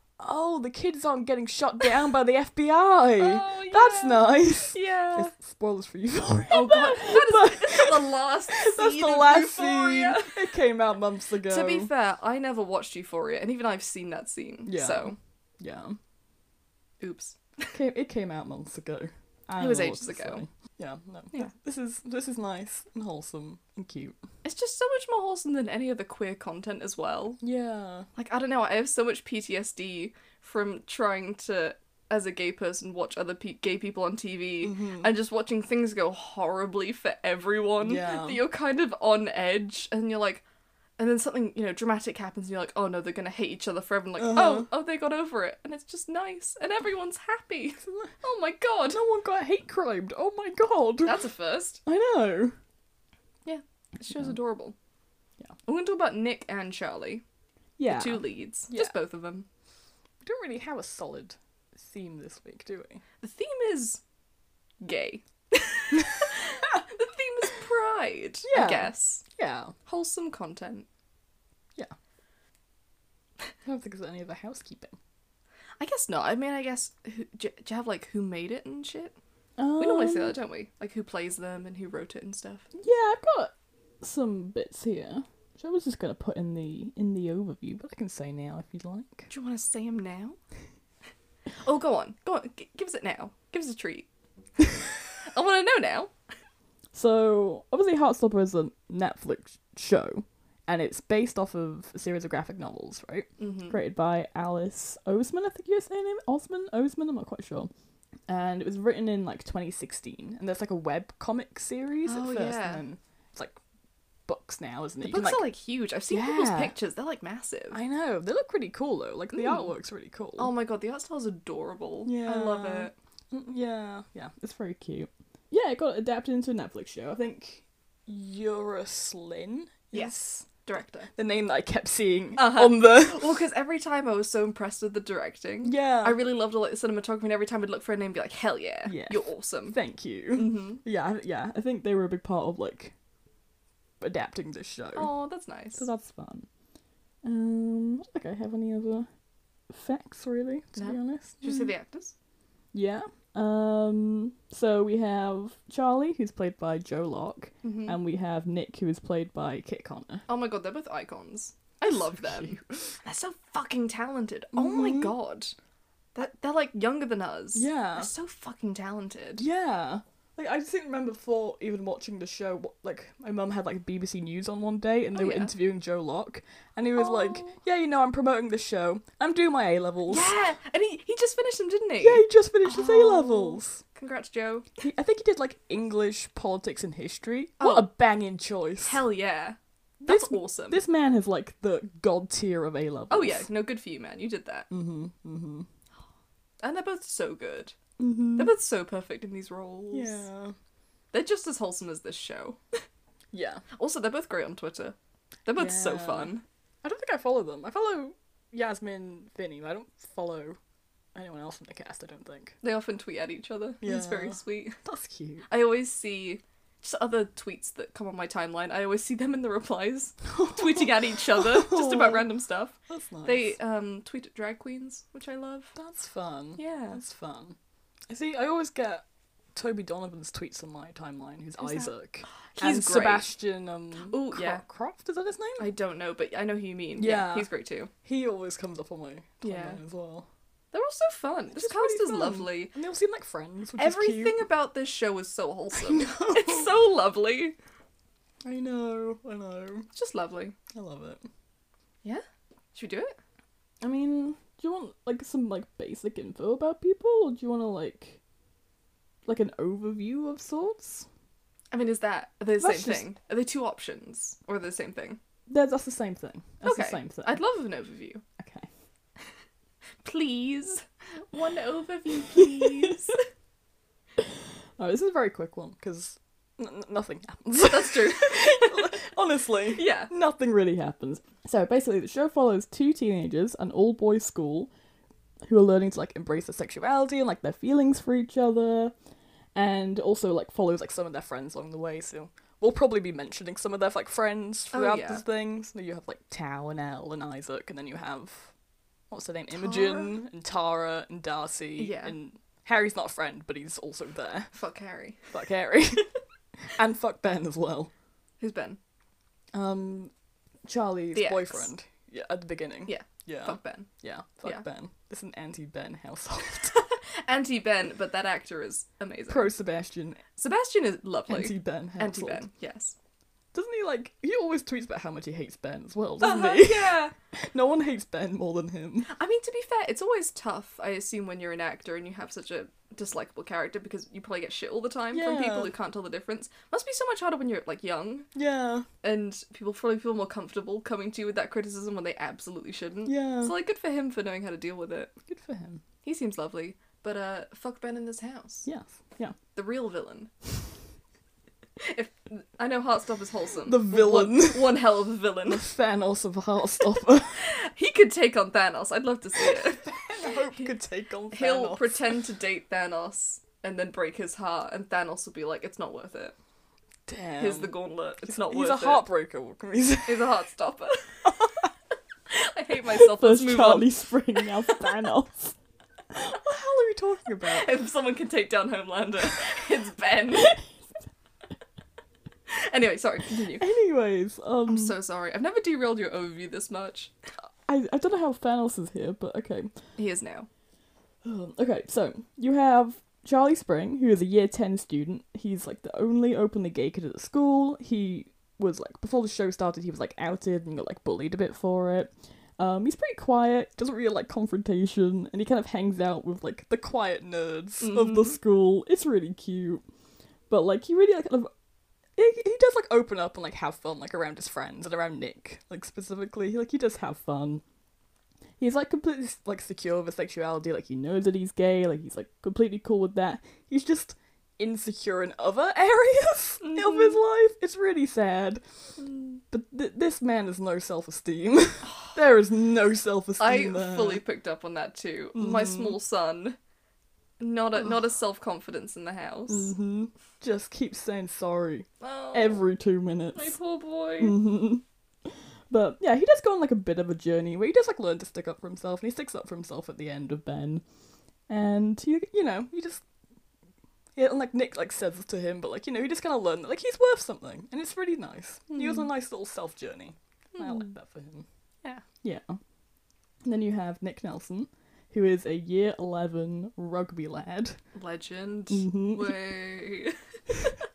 oh, the kids aren't getting shot down by the FBI. Oh, That's yeah. nice. Yeah. It's- spoilers for Euphoria. Oh god, that is, that's the last scene. That's the of last Euphoria. scene. It came out months ago. To be fair, I never watched Euphoria, and even I've seen that scene. Yeah. So, yeah, oops. It came, it came out months ago. I don't was know what ages to ago. say. Yeah, no. Yeah. This is this is nice and wholesome and cute. It's just so much more wholesome than any other queer content as well. Yeah. Like, I don't know, I have so much PTSD from trying to, as a gay person, watch other pe- gay people on TV Mm-hmm. and just watching things go horribly for everyone. Yeah. That you're kind of on edge and you're like, and then something, you know, dramatic happens and you're like, oh no, they're gonna hate each other forever. And like, Uh-huh. oh, oh, they got over it. And it's just nice and everyone's happy. oh my god. No one got hate crimed. Oh my god. That's a first. I know. This show's adorable. Yeah. I'm going to talk about Nick and Charlie, Yeah. the two leads, Yeah. just both of them. We don't really have a solid theme this week, do we? The theme is gay. the theme is pride, Yeah. I guess. Yeah. Wholesome content. I don't think there's any other housekeeping. I guess not. I mean, I guess who, do, do you have like who made it and shit? we normally say that, don't we? Like who plays them and who wrote it and stuff. Um, Yeah, I've got some bits here. Which I was just gonna put in the in the overview, but I can say now if you'd like. Do you want to say them now? oh, go on, go on. G- give us it now. Give us a treat. I want to know now. So obviously, Heartstopper is a Netflix show, and it's based off of a series of graphic novels, right? Mm-hmm. created by Alice Osman, I think you say her name Osman Osman, I'm not quite sure. And it was written in like 2016, and there's like a web comic series Oh, at first, yeah. and then it's like books now, isn't it? The You can, books are like- like huge. I've seen people's Yeah. pictures. They're like massive. I know they look pretty cool though. Like the Mm. artwork's really cool. Oh my god, the art style is adorable. I love Yeah. it. Mm, yeah, yeah, it's very cute. Yeah, it got adapted into a Netflix show. I think Yura Slynn. is Yes. Director. the name that I kept seeing Uh-huh. on the. Well, because every time I was so impressed with the directing. Yeah, I really loved all like, the cinematography, and every time I'd look for a name, I'd be like, "Hell yeah, Yeah. you're awesome." thank you. Mm-hmm. Yeah, I- yeah. I think they were a big part of like adapting this show. Oh, that's nice. So that's fun. Um, I don't think I have any other facts really, to be No. honest. Mm, Did you see the actors? Yeah. Um, so we have Charlie, who's played by Joe Locke, Mm-hmm. and we have Nick, who is played by Kit Connor. oh my god, they're both icons. I love them. They're so fucking talented. Oh my Mhm. god. That they're like younger than us. Yeah. They're so fucking talented. Yeah. Like I just didn't remember before even watching the show. what- Like my mum had like BBC News on one day, and they Oh, were yeah. interviewing Joe Locke, and he was like, Oh. "Yeah, you know, I'm promoting this show. I'm doing my A levels. Yeah, and he, he just finished them, didn't he? Yeah, he just finished his A Oh. levels. Congrats, Joe. He- I think he did like English, politics, and history. Oh. What a banging choice! Hell yeah. That's This- awesome. This man has like the god tier of A levels. oh yeah, no, good for you, man. You did that. Mm-hmm. Mm-hmm. And they're both so good. Mm-hmm. They're both so perfect in these roles. Yeah. They're just as wholesome as this show. Yeah. Also, they're both great on Twitter. They're both so Yeah. fun. I don't think I follow them. I follow Yasmin Finney. but I don't follow anyone else in the cast. I don't think. They often tweet at each other. Yeah. It's very Yeah. sweet. That's cute. I always see just other tweets that come on my timeline. I always see them in the replies, tweeting at each other just about random stuff. That's nice. They um, tweet at drag queens, which I love. That's fun. Yeah. That's fun. I see. I always get Toby Donovan's tweets on my timeline. Who's, Who's that? Isaac? He's and great. Sebastian. Um, Ooh, Cro- yeah. Croft is that his name? I don't know, but I know who you mean. Yeah. Yeah. he's great too. He always comes up on my timeline Yeah. as well. They're all so fun. This just cast really is fun. lovely. And they all seem like friends, which is Everything cute. about this show is so wholesome. know. It's so lovely. I know. I know. It's just lovely. I love it. Should we do it? I mean, do you want like some like basic info about people, or do you want to like like an overview of sorts? I mean, is that are they the Let's same just- thing? Are they two options or are they the same thing? That- That's the same thing. That's okay, the same thing. I'd love an overview, Okay. please. One overview, please. Oh, this is a very quick one because n- n- nothing happens. That's true. Honestly, Yeah. nothing really happens. So basically, the show follows two teenagers, an all boys school, who are learning to like embrace their sexuality and like their feelings for each other, and also like follows like some of their friends along the way. So we'll probably be mentioning some of their like friends Oh, throughout yeah. these things. So you have like Tao and Elle and Isaac, and then you have what's her name, Imogen and Tara and Darcy. Yeah. And Harry's not a friend, but he's also there. Fuck Harry. Fuck Harry. and fuck Ben as well. Who's Ben? Um, Charlie's The ex. boyfriend. Yeah, at the beginning. Yeah. Yeah. Fuck Ben. Yeah. Fuck Yeah. Ben. It's an anti-Ben household. Anti Ben, but that actor is amazing. Pro Sebastian. Sebastian is lovely. Anti-Ben Anti household. Ben. Yes. Doesn't he like? He always tweets about how much he hates Ben as well, doesn't Uh-huh, he? yeah. no one hates Ben more than him. I mean, to be fair, it's always tough, I assume, when you're an actor and you have such a dislikable character because you probably get shit all the time from people Yeah. who can't tell the difference. Must be so much harder when you're like young Yeah. and people probably feel more comfortable coming to you with that criticism when they absolutely shouldn't. Yeah. So like good for him for knowing how to deal with it. Good for him. He seems lovely. But uh fuck Ben in this house. Yes. Yeah. The real villain. if I know Heartstopper's is wholesome. The but villain. One, one hell of a The villain. Thanos of Heartstopper. He could take on Thanos. I'd love to see it. Hope could take on He'll Thanos. pretend to date Thanos and then break his heart, and Thanos will be like, "It's not worth it. Damn. Here's the gauntlet. It's not Um, He's worth a it." heartbreaker. What can we say? He's a heart stopper. I hate myself. Let's First move Charlie Spring, now Thanos. what the hell are we talking about? on. If someone can take down Homelander, it's Ben. anyway, sorry. Continue. Anyways, um, I'm so sorry. I've never derailed your overview this much. I, I don't know how Thanos is here, but okay. He is now. Um, okay, so you have Charlie Spring, who is a year 10 student. He's like the only openly gay kid at the school. He was like, before the show started, he was like outed and got like bullied a bit for it. Um, he's pretty quiet, doesn't really like confrontation, and he kind of hangs out with like the quiet nerds of the Mhm. school. It's really cute. But like, he really like kind of. He, he does like open up and like have fun like around his friends and around Nick like specifically He, like he does have fun he's like completely like secure with his sexuality like he knows that he's gay like he's like completely cool with that he's just insecure in other areas of his life it's really sad but th- this man has no self-esteem there is no I self-esteem there. fully picked up on that too. My small son, not a not a self confidence in the house. Mhm. just keeps saying sorry Oh, every two my minutes poor boy. hmm But yeah, he does go on like a bit of a journey where he does like learn to stick up for himself, and he sticks up for himself at the end of Ben, and he, you know, he just. Yeah, and like Nick like says this to him, but like you know, he just kind of learned that like he's worth something, and it's really nice. He Hmm. was a nice little self journey. and I like that for him. Yeah. Yeah. And then you have Nick Nelson, who is a year 11 rugby lad. Legend. Mhm. Way.